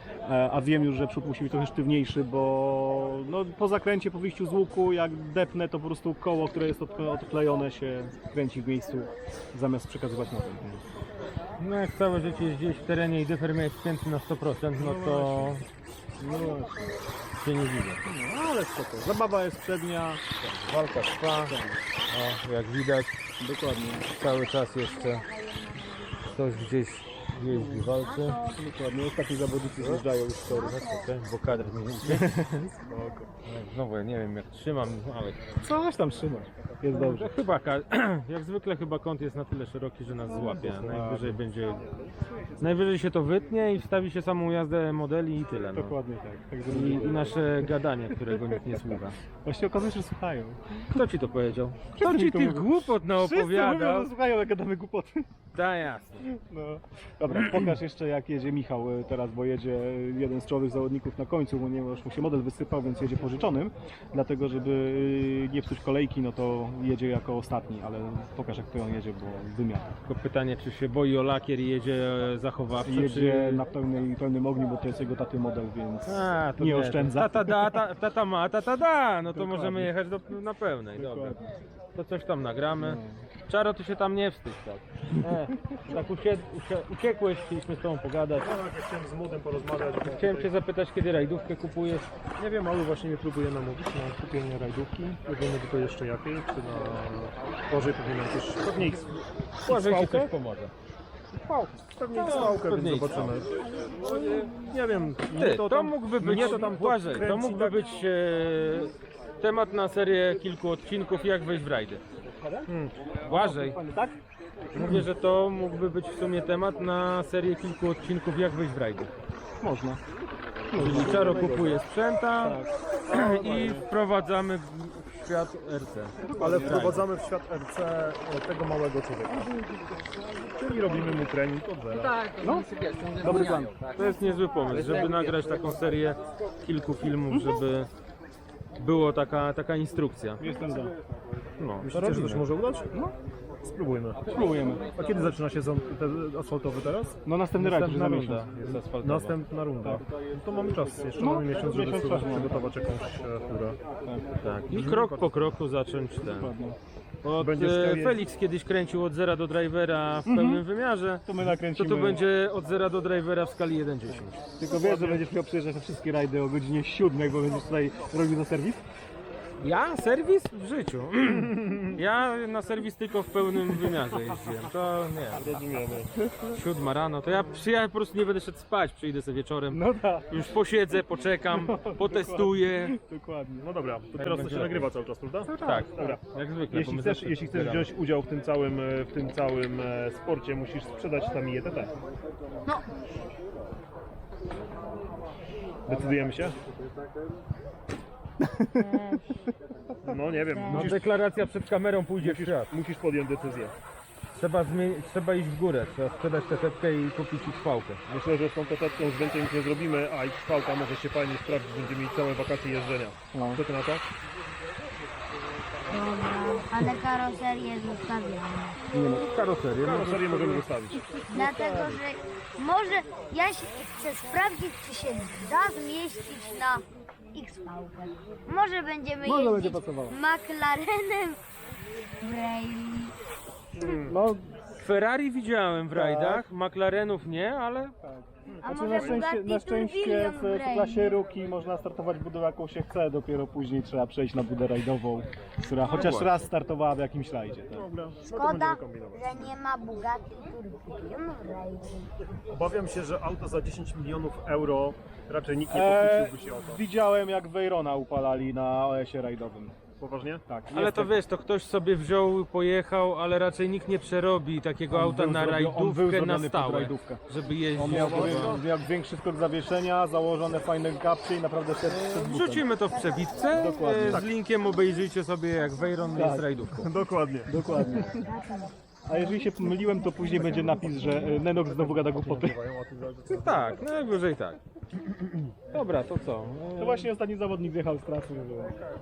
E, A wiem już, że przód musi być trochę sztywniejszy, bo no, po zakręcie, po wyjściu z łuku, jak depnę, to po prostu koło, które jest odk- odklejone się kręci w miejscu, zamiast przekazywać motor. No jak całe życie jeździłeś w terenie i dyfer miałeś spięty na 100%, no to No właśnie. Nie widzę. No, ale spoko. Zabawa jest przednia. Walka trwa. O, jak widać, Dokładnie. cały czas jeszcze ktoś gdzieś jeździ, walczy. Dokładnie. Ostatni zawodnicy zjeżdżają już z toru. Bo kadr mi idzie. Znowu ja nie wiem jak trzymam, ale Coś tam trzymasz. Jest dobrze. że chyba ka- jak zwykle chyba kąt jest na tyle szeroki, że nas złapie. Najwyżej będzie. Najwyżej się to wytnie i wstawi się samą jazdę modeli i tyle. No. Dokładnie tak. tak I. I nasze gadanie, którego nikt nie słucha. Właśnie okazuje się, że słuchają. Kto ci to powiedział? Kto ci to tych mówią. głupot Wszyscy mówią, naopowiadał? że słuchają, jak gadamy głupoty. Da jasne. No. Dobra, pokaż jeszcze jak jedzie Michał y, teraz, bo jedzie jeden z czołowych zawodników na końcu, ponieważ mu się model wysypał, więc jedzie pożyczonym. Dlatego, żeby y, nie psuć kolejki, no to jedzie jako ostatni, ale pokaż jak to on jedzie, bo wymiar. Tylko pytanie, czy się boi o lakier i jedzie e, zachowawczo, Jedzie czy... na pełnej, pełnym ogniu, bo to jest jego taty model, więc A, to nie oszczędza. Tata da, ta, tata ma, tata da. No to Dokładnie. możemy jechać do, na pełnej, dobra. Dokładnie. To coś tam nagramy. Czaro, ty się tam nie wstydź tak. E, tak ucie, uciekłeś, chcieliśmy z tobą pogadać. Chciałem z młodym porozmawiać. bo Chciałem tutaj- cię zapytać, kiedy rajdówkę kupujesz. Nie wiem, ale właśnie mnie próbuje namówić na kupienie rajdówki. Nie wiemy tylko jeszcze jakiej, czy na Bożej pewnie jakieś... Pewnie X. Błażej ci coś pomoże. Pewnie X-Pałkę, pewnie więc X. zobaczymy. No, nie, nie wiem, Ty, mnie to, to tam... mógłby być, mnie to tam Błażej, to kręci mógłby tak- być e, temat na serię kilku odcinków, jak wejść w rajdy. Hmm. Błażej, Tak? mówię, że to mógłby być w sumie temat na serię kilku odcinków, jak wejść w rajdy. Można. Czyli Czaro kupuje sprzęta Tak. i wprowadzamy w świat RC. Ale wprowadzamy w świat RC tego małego człowieka. Czyli robimy mu trening od zera. No, dobry plan. To jest niezły pomysł, żeby nagrać taką serię kilku filmów, żeby było taka, taka instrukcja. Jestem za. No, Myślicie, że to robimy. się może udać? No. Spróbujmy. Spróbujemy. A kiedy zaczyna się zon- ten asfaltowy teraz? No następny rajd już Następna runda jest asfaltowa. Następna runda. To mamy czas, jeszcze No, mamy miesiąc, żeby miesiąc sobie czasu mamy. przygotować jakąś e, furę. Tak. I krok po kroku zacząć ten. Dokładnie. Od, e, Felix kiedyś kręcił od zera do drivera w pełnym wymiarze. To my To nakręcimy. tu będzie od zera do drivera w skali 1.10. Tylko wiesz, że będziesz miał przyjeżdżać na wszystkie rajdy o godzinie 7, bo będziesz tutaj robił za serwis? Ja? Serwis? W życiu. Ja na serwis tylko w pełnym wymiarze jeździłem. To nie. Rozumiemy. Siódma rano, to ja przyjechałem po prostu nie będę szedł spać, przyjdę sobie wieczorem. No tak, Już posiedzę, poczekam, potestuję. dokładnie. No dobra, to teraz to będzie się nagrywa cały czas, prawda? Tak, Dobra. jak zwykle. bo Jeśli my chcesz, zawsze jeśli chcesz zbieramy. wziąć udział w tym całym, e, w tym całym e, sporcie, musisz sprzedać Tamiję TT. No. Decydujemy się? No nie wiem, No, musisz, deklaracja przed kamerą pójdzie w świat. musisz podjąć decyzję. Trzeba, trzeba iść w górę, trzeba sprzedać tę setkę i kupić ich pałkę. Myślę, że z tą tetetką już więcej nic nie zrobimy, a X-Pałka może się fajnie sprawdzić, będziemy mieli całe wakacje jeżdżenia. No. Co ty na to? Dobra, ale karoserię zostawiamy. Nie no, karoserię. no, Karoserię możemy zostawić. Dlatego, że może ja się chcę sprawdzić, czy się da zmieścić na X-Pałkę. Może będziemy Może jeździć pasowało. McLarenem w rally. No, Ferrari widziałem w rajdach, McLarenów nie, ale A znaczy może na szczęście, Bugatti na szczęście Tourbillon w, w klasie Ruki można startować budę jaką się chce, dopiero później trzeba przejść na budę rajdową, która chociaż właśnie. raz startowała w jakimś rajdzie. Tak? Dobra, no to Szkoda, będziemy kombinować. że nie ma Bugatti Tourbillon w rally. Obawiam się, że auto za 10 milionów euro raczej nikt nie Eee, pokusiłby się o to. widziałem jak Veyrona upalali na OS-ie rajdowym. Poważnie? Tak, Ale to tak- wiesz, to ktoś sobie wziął, pojechał, ale raczej nikt nie przerobi takiego on auta na rajdówkę na stałe, rajdówkę. żeby jeździć. On miał, chyba. miał większy skok zawieszenia, założone fajne kapcie i naprawdę przed butem. Wrzucimy to w przebitce Dokładnie. e, Tak. z linkiem, obejrzyjcie sobie jak Veyron Tak. jest rajdówką. Dokładnie. Dokładnie. A jeżeli się pomyliłem, to później będzie napis, że e, Nenox znowu gada głupoty. Tak, najwyżej tak. Dobra, to co? To właśnie ostatni zawodnik zjechał z trasy.